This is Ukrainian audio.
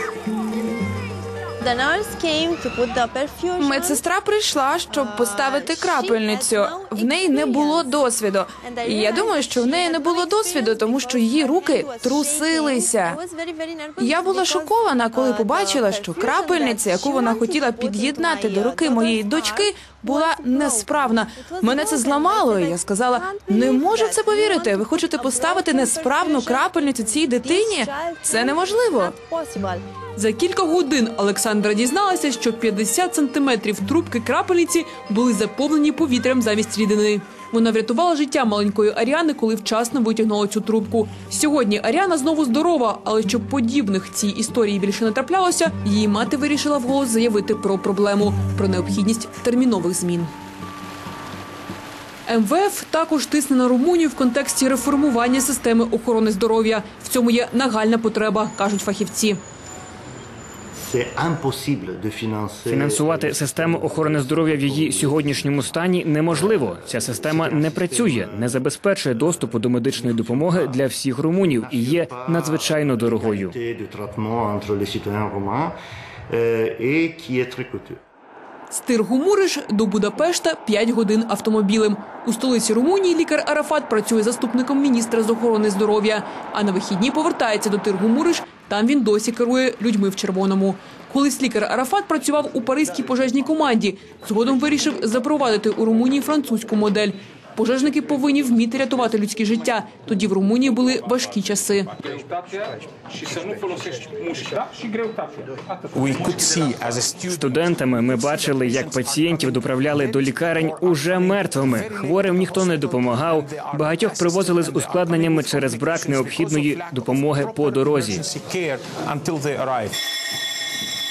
The nurse came to put the perfusion. медсестра прийшла, щоб поставити крапельницю. В неї не було досвіду. І я думаю, що в неї не було досвіду, тому що її руки трусилися. Я була шокована, коли побачила, що крапельниця, яку вона хотіла під'єднати до руки моєї дочки, була несправна. Мене це зламало. і Я сказала: не можу в це повірити. Ви хочете поставити несправну крапельницю цій дитині? Це неможливо. За кілька годин Олександра дізналася, що 50 сантиметрів трубки крапельниці були заповнені повітрям замість рідини. Вона врятувала життя маленької Аріани, коли вчасно витягнула цю трубку. Сьогодні Аріана знову здорова, але щоб подібних цій історії більше не траплялося, її мати вирішила вголос заявити про проблему, про необхідність термінових змін. МВФ також тисне на Румунію в контексті реформування системи охорони здоров'я. В цьому є нагальна потреба, кажуть фахівці. Фінансувати систему охорони здоров'я в її сьогоднішньому стані неможливо. Ця система не працює, не забезпечує доступу до медичної допомоги для всіх румунів і є надзвичайно дорогою. roumains euh. З Тиргу-Муриш до Будапешта 5 годин автомобілем. У столиці Румунії лікар Арафат працює заступником міністра з охорони здоров'я. А на вихідні повертається до Тиргу-Муриш. Там він досі керує людьми в червоному. Колись лікар Арафат працював у паризькій пожежній команді. Згодом вирішив запровадити у Румунії французьку модель. Пожежники повинні вміти рятувати людське життя. Тоді в Румунії були важкі часи. Студентами ми бачили, як пацієнтів доправляли до лікарень уже мертвими. Хворим ніхто не допомагав. Багатьох привозили з ускладненнями через брак необхідної допомоги по дорозі. care until they arrive.